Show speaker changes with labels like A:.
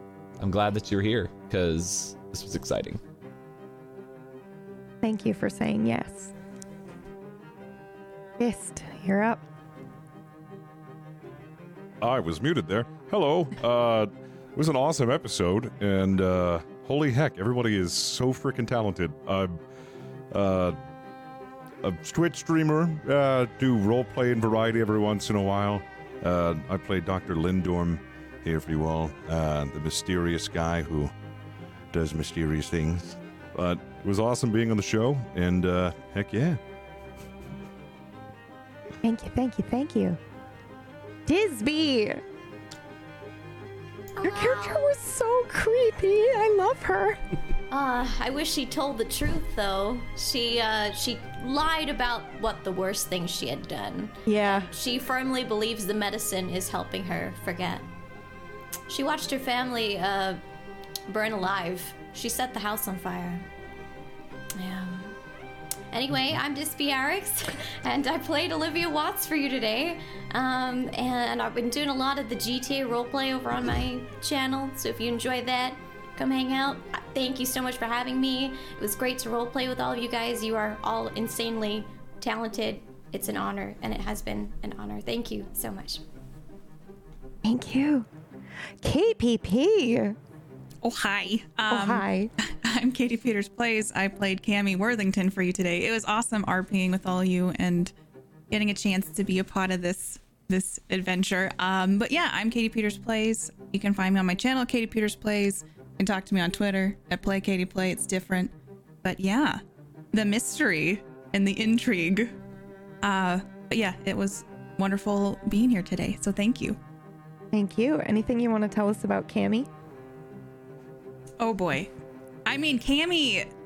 A: I'm glad that you're here because this was exciting.
B: Thank you for saying yes. Fist, you're up.
C: I was muted there. Hello. Uh, it was an awesome episode, and uh, holy heck, everybody is so freaking talented. I'm uh, a Twitch streamer, uh, do role play and variety every once in a while. Uh, I play Dr. Lindorm here for you all, uh, the mysterious guy who does mysterious things. But it was awesome being on the show, and uh, heck yeah.
B: Thank you, thank you, thank you. Disby! Your character was so creepy. I love her.
D: Uh, I wish she told the truth though. She uh she lied about what the worst thing she had done.
B: Yeah.
D: She firmly believes the medicine is helping her forget. She watched her family uh burn alive. She set the house on fire. Yeah. Anyway, I'm Dispy Arix, and I played Olivia Watts for you today. Um, and I've been doing a lot of the GTA roleplay over on my channel, so if you enjoy that, come hang out. Thank you so much for having me. It was great to roleplay with all of you guys. You are all insanely talented. It's an honor, and it has been an honor. Thank you so much.
B: Thank you. KPP.
E: Oh hi. Um,
B: oh hi.
E: I'm Katie Peters Plays. I played Cammy Worthington for you today. It was awesome RPing with all you and getting a chance to be a part of this this adventure. Um, but yeah, I'm Katie Peters Plays. You can find me on my channel, Katie Peters Plays. You can talk to me on Twitter at Play Katie Play. It's different. But yeah, the mystery and the intrigue. Uh, but yeah, it was wonderful being here today. So thank you.
B: Thank you. Anything you want to tell us about Cammy?
E: Oh boy. I mean, Cammy